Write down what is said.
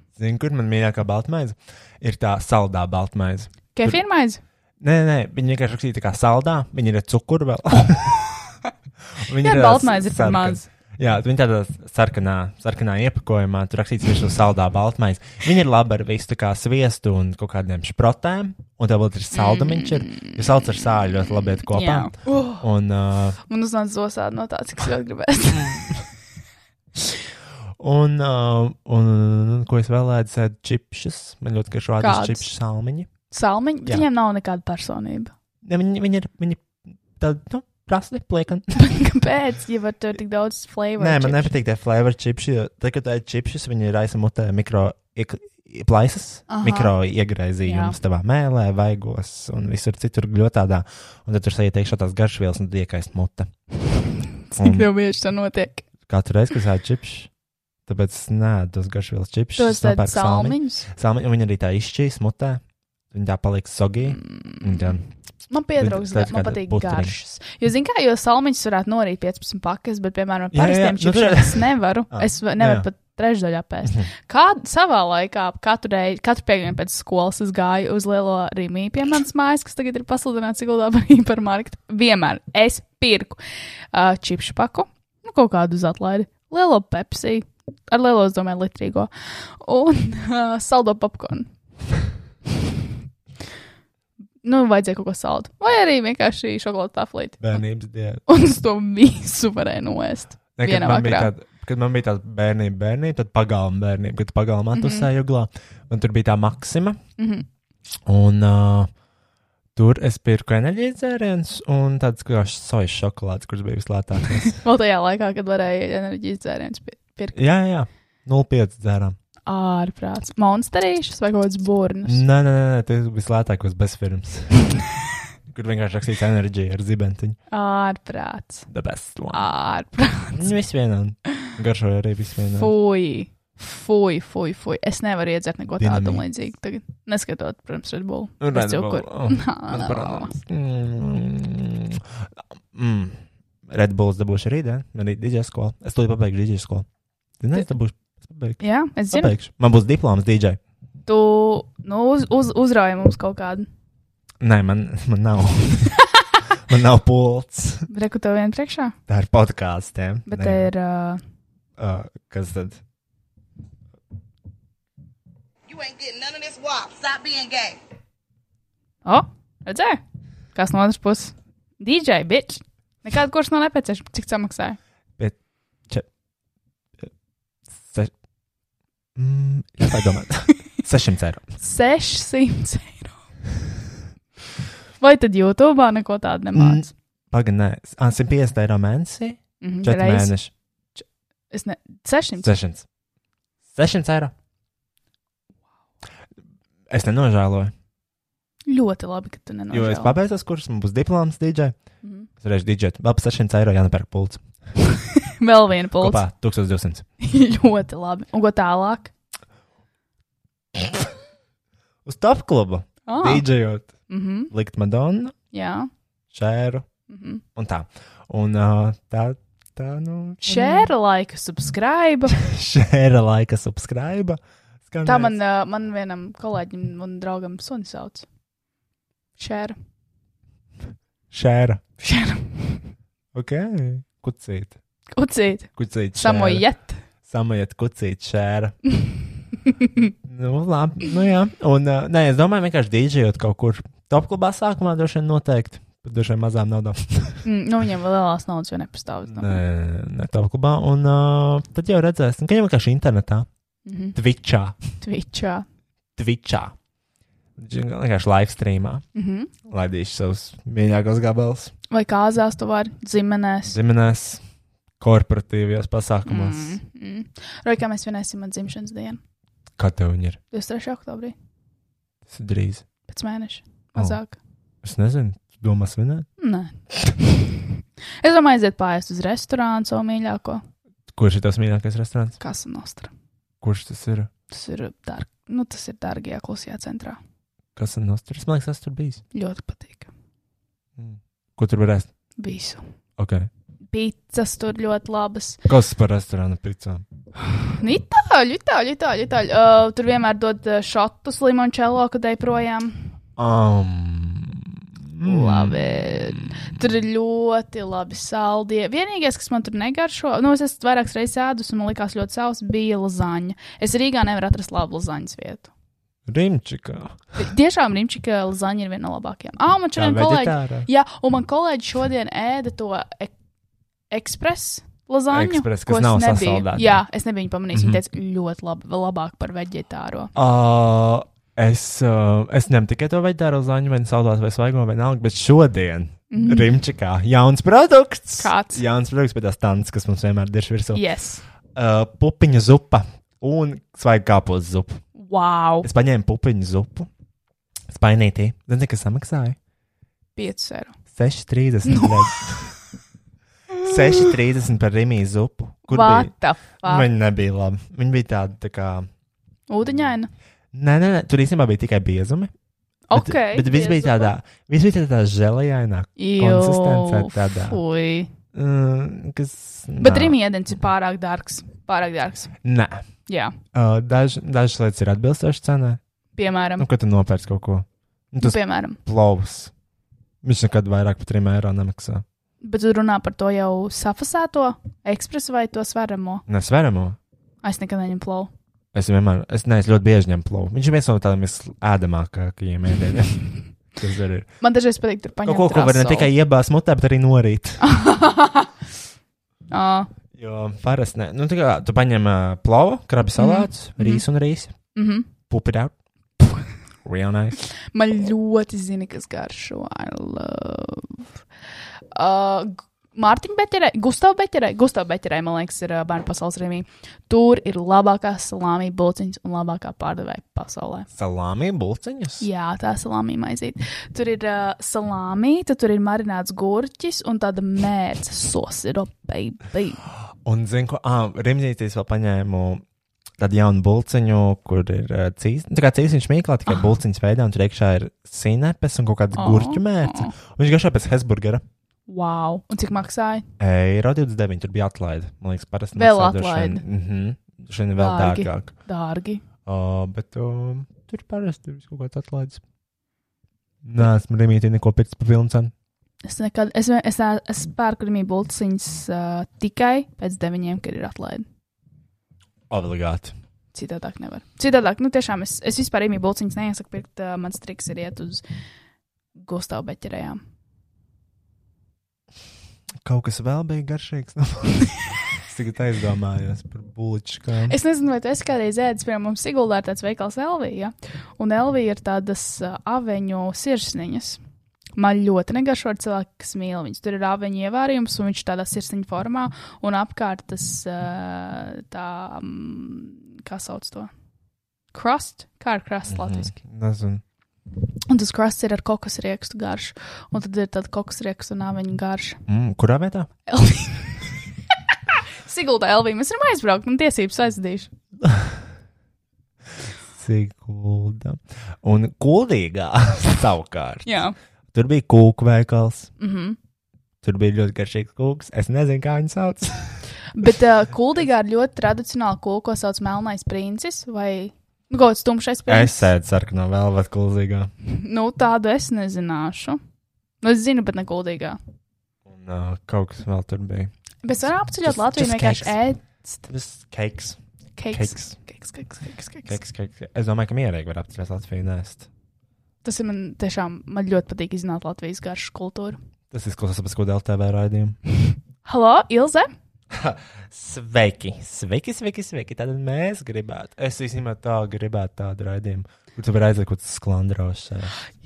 Zini, kur man mīļākā baltmaize? Ir tā saldā baltmaize. Kefirmaizi? Nē, nē, viņi vienkārši rakstīja, tā kā saldā, viņi ir ar cukuru vēl. viņi Jā, tādā baltmaize ir par sarkan- maz. Jā, viņi tādā sarkanā, sarkanā iepakojumā, tur rakstīts, ka viņš ir saldā baltmaize. Viņi ir labi ar visu tā kā sviestu un kaut kādiem šprotēm, un tā vēl ir saldumiņš, ir, jo salds ar sāļu ļoti labi iet kopā. Mm. Jā. Un, uh, Man uznāca zosādi no tāds, kas ļoti gribēs. un, uh, un, un, un, ko es vēl ēdu, ēdu čipšas. Man ļoti garšo Kādas? ādas čipšu salmiņi. Salmiņi, Jā. viņiem nav nekāda personība. Ne, Viņi, viņi ir, viņi tādi, nu, prasni, pliekani. Kāpēc? Ja var tur tik daudz flavor. Nē, man chips? nepatīk tie flavor čipsi. jo Tad, kad tā ir čipsis, viņi ir aizsmeļā mutē mikro ik- i- plaisas, Aha. mikro iegraizījumus tavā mēlē, vaigos un visur citur gļotādā. Un tad tur sēž iekšā tās garšvielas un tad iekaist mutē. Cik tev bieži tā notiek? Katru reizi, kad ēdu čipsi, tāpēc es neēdu tos garšvielas čipsus. Tos tādus salmiņus. Salmiņi, un viņi arī tā izšķīs mutē. Viņi tā paliek sogī. Mm. Un tā- Man pietrūkst, Tad- tad man kāda patīk putriņa. garšas. Jo, zini, kā jau salmiņus varētu norīt 15 pakas, bet, piemēram, ar Jā, jā, parastiem jā, nu čipsiem tā- es nevaru. Ah, Es va- nevaru jā. pat trešdaļā pēst. Kādu savā laikā, katru reizi, katru piektdienu pēc skolas, es gāju uz lielo rīmī pie manas mājas, kas tagad ir pasludināts Siguldā par hipermarketu. Vienmēr es pirku uh, čipšu paku, nu, kaut kādu uz atlaidi, lielo pepsi, ar lielo, es domāju, litrīgo, un uh, saldo popkornu. Nu, vajadzēja kaut ko saldu. Vai arī vienkārši šokolādu taflīti. Bērnības diena. Un uz to visu varēja noēst. Ne, kad, Vienā man bija vakarā. tāda, kad man bija tāda Mhm. bērnība, bērnība, tad pagalma bērnība, kad pagalma atusēja mm -hmm. uglā, un tur bija tā maksima. Mm -hmm. Un uh, tur es pirku enerģijas dzērienus un tādas grošas sojas šokolādes, kuras bija vislētākās. Vēl tajā laikā, kad varēja enerģijas dzērienus pir- pirkt. jā, jā, 0,5 dzērām. Ārprāts. Monsterīšas vai kaut kāds burnas? Nē, nē, nē, nē, tas vislētākos bez firmas. Kur vienkārši rakstīts enerģija ar zibentiņu. Ārprāts. The best one. Ārprāts. Nu, Viss vienā. Garšoja arī viss vienā. Fui. Fui, fui, fui. Es nevaru iedzert neko Dinamīts. tādu līdzīgu. Tagad, neskatot, protams, Red Bull. Bez cukuru. oh, Nā, nā. Mm. Mm. Red Bulls dabūšu rītdien, arī DJ skolā. Es to jau pabeigšu DJ skolā. Zini, es dabūšu. Es pabeigšu. Jā, es zinu. pabeigšu. Man būs diploms DJ. Tu nu, uz, uz, uzrauj mums kaut kādu. Nē, man, man nav. man nav pults. Reku tev vienu priekšā, Tā ir podkāstiem. bet te ir. Uh, Uh, kas tad? You ain't getting none of this wop. Stop being gay. O, redzēji? Kas no otras puses? DJ, bitch. Nekāda kurš nav nepieciešama. Cik samaksāja? Se... Mm, jā, domāt. 600 eiro. 600 eiro. Vai tad YouTube neko tādu nemāc? Pagaid, nē, Ah, 150 eiro mēnesī. Mm -hmm, 4 mēneši. Es ne... 600. 600. 600 eiro. Es nenožēloju, Ļoti labi, ka tu jo es nenokāpies. pabeigšu kursus, man būs diploms DJ. Mhm. Es varēšu DJ. Vēl par 600 eiro jānopērk pults. Vēl viena pulca. Kopā 1200. ļoti labi. Un ko tālāk? Uz top klubu. Ah, DJot. mhm, Likt Madonu, jā. Šēru mhm. un tā. Un uh, tā, tā, nu. Šēra laika, subscribe. Šēra laika subscribe. Skanēs. Tā man, uh, man vienam kolēģim un draugam sunis sauc. Šēra. Šēra. Šēra. Ok. Kucīt. Kucīt. Kucīt. šēra. Samojiet. Samojiet kucīt šēra. Mm, nu, labi. Nu, jā. Un, uh, nē, es domāju, vienkārši dīdžejot kaut kur topklubā sākumā droši vien noteikti. Par dažiem mazām naudām. Mm, nu, viņam vēl lielās naudas jau nepastāv. es domāju. Nē, nē, topklubā. Un uh, tad jau redzēsim, ka jau vienkārši internetā, Mhm. Twitchā, Twitchā. Twitchā. Dž- Vienkārši live streamā Mhm. laidīšu savus mīļākos gabalus. Vai kāzās tu vari? Zimenēs. Zīmenēs, korporatīvajos pasākumos. Mm. Mm, mm. Vai kā mēs vienēsim man dzimšanas dienu? Kā tev viņi ir? 23. oktobrī. Tas ir drīz. Pēc mēneša. O. Mazāk. Es nezinu, tu domā svinēt? Nē. es domāju, aiziet pāri uz restorānu savu mīļāko. Kurš ir tavs mīļākais restorāns? Kas ir nostra? Kurš tas ir? Tas ir dārgi. Nu, tas ir dārgi, ja klusajā centrā. Kas ir nostāsts? Man liekas, tas tur bijis. Ļoti patīk. Mm. Ko tur varēs? Visu. Okay. Pizzas tur ļoti labas. Kas par restorānu pizzām? Nu, Itāļu, itāļu, itāļu. itāļu. Uh, tur vienmēr dod uh, šotus limončelo, kad ej projām. Um, Mm. Labi. Hmm. Tur ir ļoti labi saldie. Vienīgais, kas man tur negaršo, nu, es esmu vairākas reizes ēdus un man likās ļoti savs, bija lazaņa. Es Rīgā nevaru atrast labu lazaņas vietu. Rimčikā. Tiešām Rimčika lazaņa ir viena no labākajām. Ah, man Tā šodien kolēģi. veģetārā. Jā, un man kolēģi šodien ēda to e ekspresu lazaņu. Ekspres, ko kas es nav nebiju- sasaldēta. Jā, es nebiju viņu pamanījis. Mm Mhm. -hmm. Viņa teica, ļoti labi, vēl labāk par veģetāro. Uh, es, uh, es ņemu tikai to veģetāro zāņu, vai nu saldās, vai svaigo, vai nāk, bet šodien mm. Rimčikā jauns produkts. Mhm. Kāds? Jauns produkts, bet tas tāds, kas mums vienmēr ir virsū. Yeah. Yes. Uh, pupiņu zupa un svaigu kāpostu zupa. Wow! Es paņēmu pupiņu zupu, spainītī. Zini, kas samaksāja? 5 eiro. 6,30. No. 6,30 par rīmiju zupu. Kur What bija? the fuck? Viņa nebija laba. Viņa bija tāda, tā kā. Ūdeņaina. Nē, nē, nē, tur īstenībā bija tikai biezumi. Bet, Ok. bet viss bija tādā, viss bija tādā žēlajainā, konsistencē tādā. Fui. mm, kas. Bet nā, rīmiedens ir pārāk dārgs. Pārāk dārgs. Nē, Jā. uh, daž, dažas lietas ir atbilstošas cenai. Piemēram. Nu, kad tu nopērci kaut ko, nu, Nu, tas piemēram. plovs. Viņš nekad vairāk par 3 eiro nemaksā. Bet tu runā par to jau safasēto ekspresu vai to svaramo. Nesveramo. Es nekad neņemu plovu. Es vienmēr, es neesmu ļoti bieži ņemu plovu. Viņš ir viens no tādiem visēdamākajiem ēdieniem. Tas arī ir. Man dažreiz patīk tur paņemt. Kaut Nu, ko, ko var ne rasolu. tikai iebāzt mutē, bet arī norīt. Ā, Jo parasti, ne. nu, tā kā tu paņem uh, plovu, krabi salātus, mm. rīsu un rīsu, mhm. pupi out. Real nice. Man ļoti zina, kas garšo. I love. Uh, Mārtiņa Beķerē, Gustavs Beķerē, Gustavs Beķerē, man liekas, ir uh, bērnu pasaules rīmī. Tur ir labākā salāmī bulciņas un labākā pārdevēja pasaulē. Salāmī bulciņas. Jā, tā salāmī maizīt. Tur ir uh, salāmī, tad tur ir marināts gurķis un tāda mērca sosiro, baby. Un zinu, ko ah, Rimģītīs vēl paņēmu tādu jaunu bulciņu, kur ir eh, cīs, tā kā cīsiņš mīklā, tikai Ah. oh. bulciņas veidā, un tur iekšā ir sinepes un kaut kāda oh. gurķu mērce. Un Viņš garšā pēc Hesburgera. Wow! Un cik maksāja? Eiro 29, tur bija atlaide. Man liekas, parasti Vēl maksā droši atlaide. vien- Mhm. Šodien vēl Dārgi. dārgāk. Dārgi. Uh, bet um, tur parasti ir kaut kāds atlaides. Nē, esmu Rimītī neko pēc pa vilnu cenu. Es nekad, es, vien- es, nē- es pērku rīmu bulciņas uh, tikai pēc deviņiem, kad ir atlaide. Obligāti. Citādāk nevar. Citādāk, nu tiešām es, es vispār rīmu bulciņas neiesaku pirkt. Uh, mans triks ir iet uz Gustavu beķerējām. Kaut kas vēl bija garšīgs. Nu, es tikai aizdomājos par buļbuļsakām. Es nezinu, vai tu esi kādreiz ēdis, piemēram, mums Siguldā ir tāds veikals Elvija, un Elvija ir tādas uh, aveņu sirsniņas. Man ļoti negaršo ar cilvēku, kas mīl viņus. Tur ir aveņu ievārījums, un viņš ir tādā sirsniņa formā, un apkārt tas uh, tā, mm, kā sauc to? Krust, kā ir krusts latviešu. Nezinu. Un tas krusts ir ar kokas riekstu garšu, un tad ir tāda kokas riekstu un aveņu garša. Mm, kurā vietā? Siguldā Elvija, mēs varam aizbraukt, man tiesības aizdīšu. Sigulda. Un kuldīgā savukārt. Jā. Tur bija kūku veikals. Mm -hmm. Tur bija ļoti garšīgs kūks. Es nezinu, kā viņu sauc. Bet uh, kuldīgā ir ļoti tradicionāla kūka, ko sauc melnais princis vai nu, kaut kāds tumšais es princis. sēdu sarkanā vēlvas kuldīgā. Nu, tādu es nezināšu. Nu, es zinu, bet ne kuldīgā. Un uh, kaut kas vēl tur bija. Bet es varu apceļot Just- Latviju just vienkārši cakes. ēst Tas keiks. keiks. Keiks. Keiks, keiks, keiks, keiks. Keiks, keiks. Es domāju, ka mierīgi var apturēt Latviju nēst. Tas ir man tiešām, man ļoti patīk izzināt Latvijas garšu kultūru. Tas izklausās pēc kāda LTV raidījuma. Halo, Ilze! Sveiki, sveiki, sveiki, sveiki. Tad mēs gribētu. Es īstenībā tā gribētu tādu raidījumu. Kur tu vari aiziet kaut eh, kāds sklandrošs,